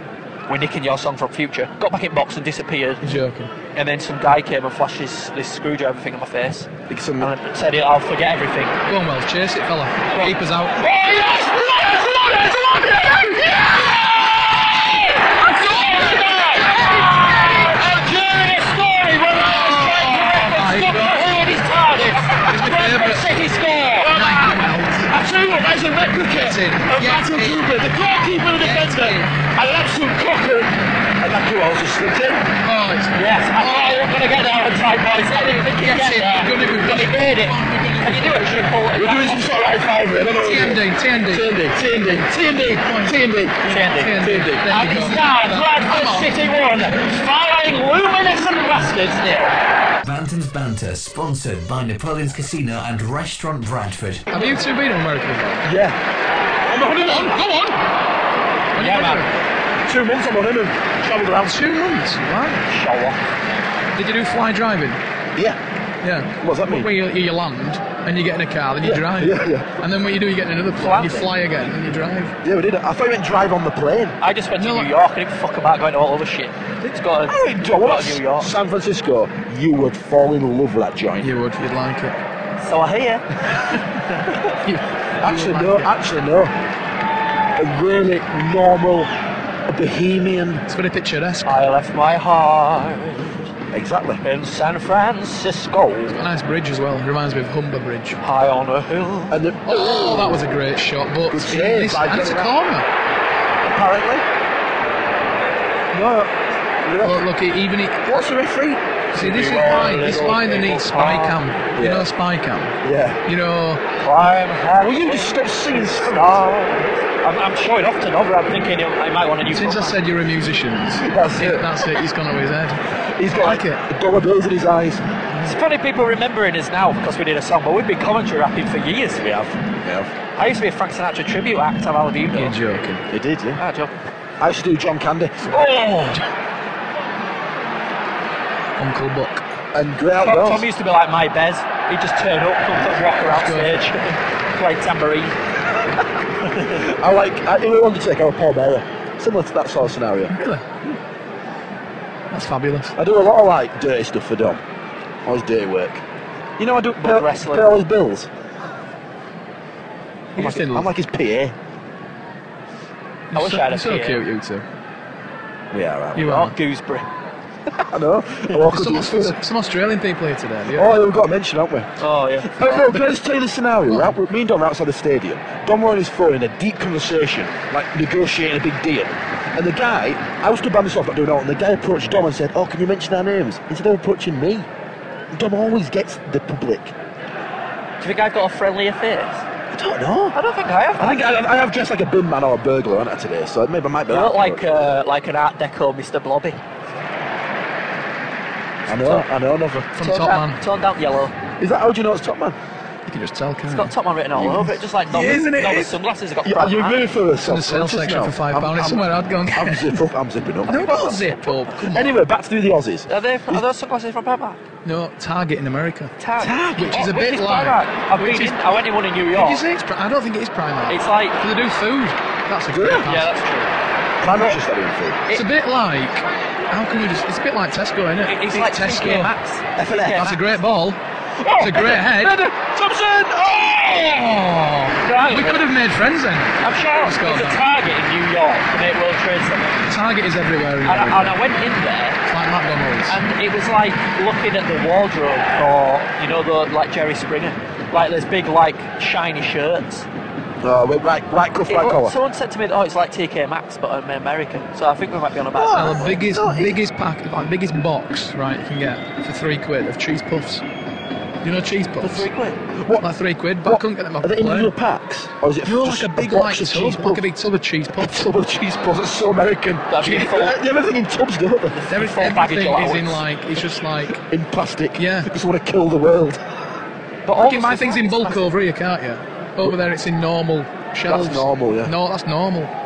"We're nicking your song from Future." Got back in box and disappeared. You're joking. And then some guy came and flashed his, this screwdriver thing in my face Like some- and said, "I'll forget everything." Go on, Wells, chase it, fella. Keep us out. I tell you what, that's a replica That's it. of Yeah, Matthew it- Cooper, the goalkeeper and defender, it. and an absolute cocker. And that two holes just slipped in. Oh, it's Yes. Oh, we're going to get there on time, boys. I didn't think you'd Yes, get it- there. we're gonna- we're But gonna- you made it. And you do it through full. We're doing some sort of high five here. I don't know what we're doing. TMD, TMD. TND, TND, TND, TND, Chandy. TND. There And you it's go. now Bradford Come on. City 1, following Luminescent Bastards nil. Bantam's Banter, sponsored by Napoleon's Casino and Restaurant Bradford. Have you two been on American football? Yeah. I'm on him. Go on, go on. When Yeah, you man. went Two months I'm on him. Travelled around. there? Two months, right? Show off. Did you do fly driving? Yeah. Yeah. What does that mean? Where you, you land and you get in a car, then you Yeah, drive. yeah, yeah. And then what you do, you get in another plane, you Landing. fly again, and you drive. Yeah, we did it. I thought you meant drive on the plane. I just went to No, New I- York. I didn't fuck about going to all other shit. It's got I to, mean, it's John, got what's to New York. San Francisco? You would fall in love with that joint. You would, you'd like it. So I hear. You, Actually, you would no. like it. Actually, no. A really normal, bohemian. It's very picturesque. I left my heart Exactly. in San Francisco, A nice bridge as well. Reminds me of Humber Bridge. high on a hill. And the, Oh, that was a great shot, but Good save this, by and it's a Gerrard. corner. apparently. No. But look, e, even he, What's the referee? see this is Well, why this is why they little need spy car. cam. You Ah, Yeah. know spy cam. Yeah. You know, Climb high. Will you just stop singing songs? I'm, I'm showing off to Nova. I'm thinking he'll- I might want a new since I footband. said you're a musician, That's it. that's it. He's gone over his head. He's got Like like it. dollar bills in his eyes. It's funny people remembering us now because we did a song, but we've been commentary rapping for years. We have. Yeah. I used to be a Frank Sinatra tribute act on You're Alabama. joking. He did, yeah. Ah, job. I used to do John Candy. Oh, Uncle Buck. And Grey Out Tom, Tom Wells. used to be like my Bez. He just turned up, come to rock around Good. stage, played tambourine. I like, I, he wanted to take out Paul Bearer. Similar to that sort of scenario. Really? That's fabulous. I do a lot of like dirty stuff for Dom. Always dirty work. You know I do pay, wrestling. pay all his bills. You just in I'm love. like his PA. I wish I had a You're so PA. cute, you two. We are, aren't we? You Oh, are. Gooseberry. I know. I walk up There's to Some, his foot. there's some Australian people here today. Yeah. Oh, yeah, we've got to mention, haven't we? Oh, yeah. Oh, no, let's tell you the scenario, right? Me and Dom were outside the stadium. Dom were on his phone in a deep conversation, like negotiating a big deal. And the guy, I was stood by myself not doing all, and the guy approached Dom and said, Oh, can you mention our names? Instead of approaching me. Dom always gets the public. Do you think I've got a friendlier face? I don't know. I don't think I have. I think I, I have dressed like a bin man or a burglar, haven't I, today? So maybe I might be You that. look like uh, like an Art Deco Mr. Blobby. uh, I know, I know, never. From Tone Top down, Man. Tone down yellow. Is that how do you know it's Top Man? You can just tell, can't It's you? got Top Man written all over it, just like Nova's, isn't it? Nova's sunglasses have got Yeah, Top you're Man. really for It's in the sales section for £5. pound. It's somewhere I'd go and I'm get it. zip up, I'm zipping up. No, don't zip up. Come on. Anyway, back to the Aussies. Are, they, are those sunglasses from Primark? No, Target in America. Tag. Oh, Tag, which is a What- bit like- Primark? I've which been is- in, I went in one in New Did York. you say it's? Pri- I don't think it is Primark. It's like, They do food. That's a good. Yeah. yeah, that's true. I'm not just that It's a bit like. How can you just? It's a bit like Tesco, isn't it? It's like TK Maxx. FNF. TK That's a Maxx. great ball. It's a great head. Thompson! Oh, Right. we could have made friends then. I'm sure It's it's gone a now. target in New York for the World Trade Center. Target is everywhere in And I, and America. I went in there, It's like McDonald's. and it was like looking at the wardrobe for, you know, the, like Jerry Springer. Like those big, like, shiny shirts. No, wait, right, right cuff, It right looked- collar. someone said to me, oh, it's like TK Maxx, but I'm American. So I think we might be on about Now the biggest, biggest pack, like biggest box, right? You can get for three quid of cheese puffs. You know cheese for puffs. three quid. What? Like three quid, but I What? couldn't get them off Are the they plane. individual packs? Or is it You're just like a big box like of tub, cheese like a puffs? big tub of cheese puffs. Tub of cheese puffs, it's so American. That'd be full. They have everything in tubs, don't they? Every- Full package everything is in allowance. like it's just like In plastic. Yeah. They just want to kill the world. But all you can buy things in bulk over here, can't you? Over there, it's in normal shelves. normal, yeah. No, that's normal.